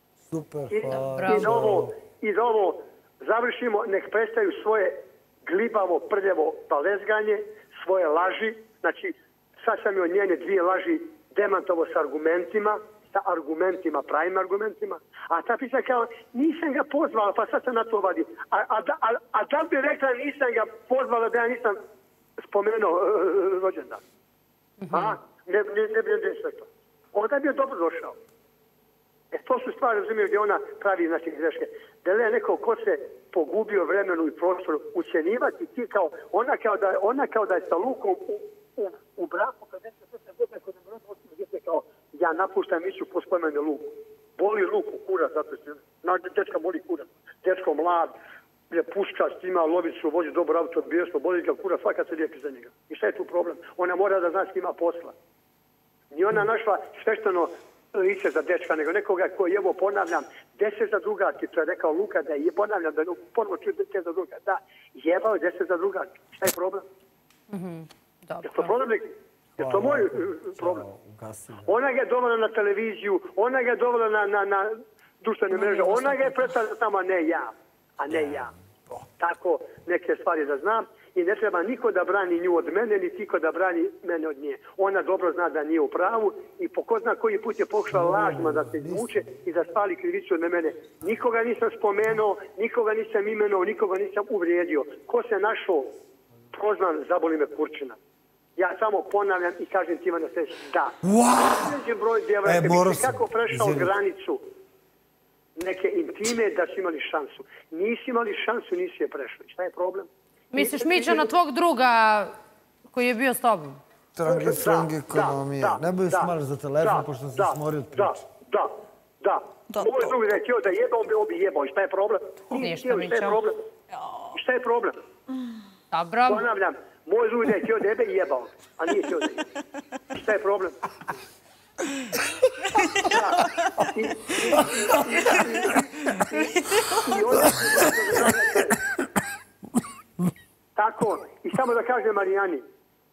Super, I, hvala. i, da ovo, I da ovo završimo, nek prestaju svoje glibavo, prljavo balezganje, svoje laži. Znači, sad sam joj njene dvije laži demantovo s argumentima, sa argumentima, pravim argumentima, a ta pisa kao, nisam ga pozvala, pa sad se na to vadi. A, a, a, da bi rekla nisam ga pozvala da ja nisam spomenuo uh, rođendan? Mhm. A? Ne, ne, ne bi. Onda bi je dobro došao. E to su stvari, razumiju, gdje ona pravi znači greške. Da li je neko ko se pogubio vremenu i prostoru ucenivati ti kao, ona kao da, ona kao da je sa Lukom u, u, u braku pa kad ja napuštam miću po spomenu luku. Boli luku, kurac, zato što, na, dečka boli kurac. Dečko mlad, je puškač, ima lovicu, vozi dobro auto, bijesno, boli ga kurac, svaka se lijepi za njega. I šta je tu problem? Ona mora da zna s ima posla. I ona našla svešteno lice za dečka, nego nekoga koji, evo, ponavljam, deset za druga, ti to je rekao Luka, da je, ponavljam, da ponovo čujem deset za druga, da, jebao je deset za druga, šta je problem? Je to Dobro. problem neki? Je to moj uh, problem? Ona ga je dovela na televiziju, ona ga je dovela na, na, na društvene mreže, ona ga je predstavila tamo, a ne ja, a ne ja. Tako neke stvari da znam i ne treba niko da brani nju od mene, ni tiko da brani mene od nje. Ona dobro zna da nije u pravu i po ko zna koji put je pokušala lažima da se izvuče i da spali krivicu na mene. Nikoga nisam spomenuo, nikoga nisam imenovao, nikoga nisam uvrijedio. Ko se našao prozvan, zaboli me kurčina. Ja samo ponavljam i kažem ti na sve da. Određen broj djevojaka E, morao se sam. kako prešao granicu neke intime da su imali šansu. Nisi imali šansu, nisi je prešli. Šta je problem? Misliš, Mića, na tvog druga koji je bio s tobom? Trangi, Da, frangi, da, ekonomija. da, Ne bih da, smaraš za telefon, da, pošto sam se da, smorio od Da, priče. da, da. Da, Moj to. drugi da je htio da jebe, on bi, on bi jebao. I šta je problem? Ništa, i Šta je problem? Šta je problem? Dobro. Ponavljam, moj da je htio da jebe i jebao. A nije jebe. I Šta je problem? Tako, i samo da kažem Marijani,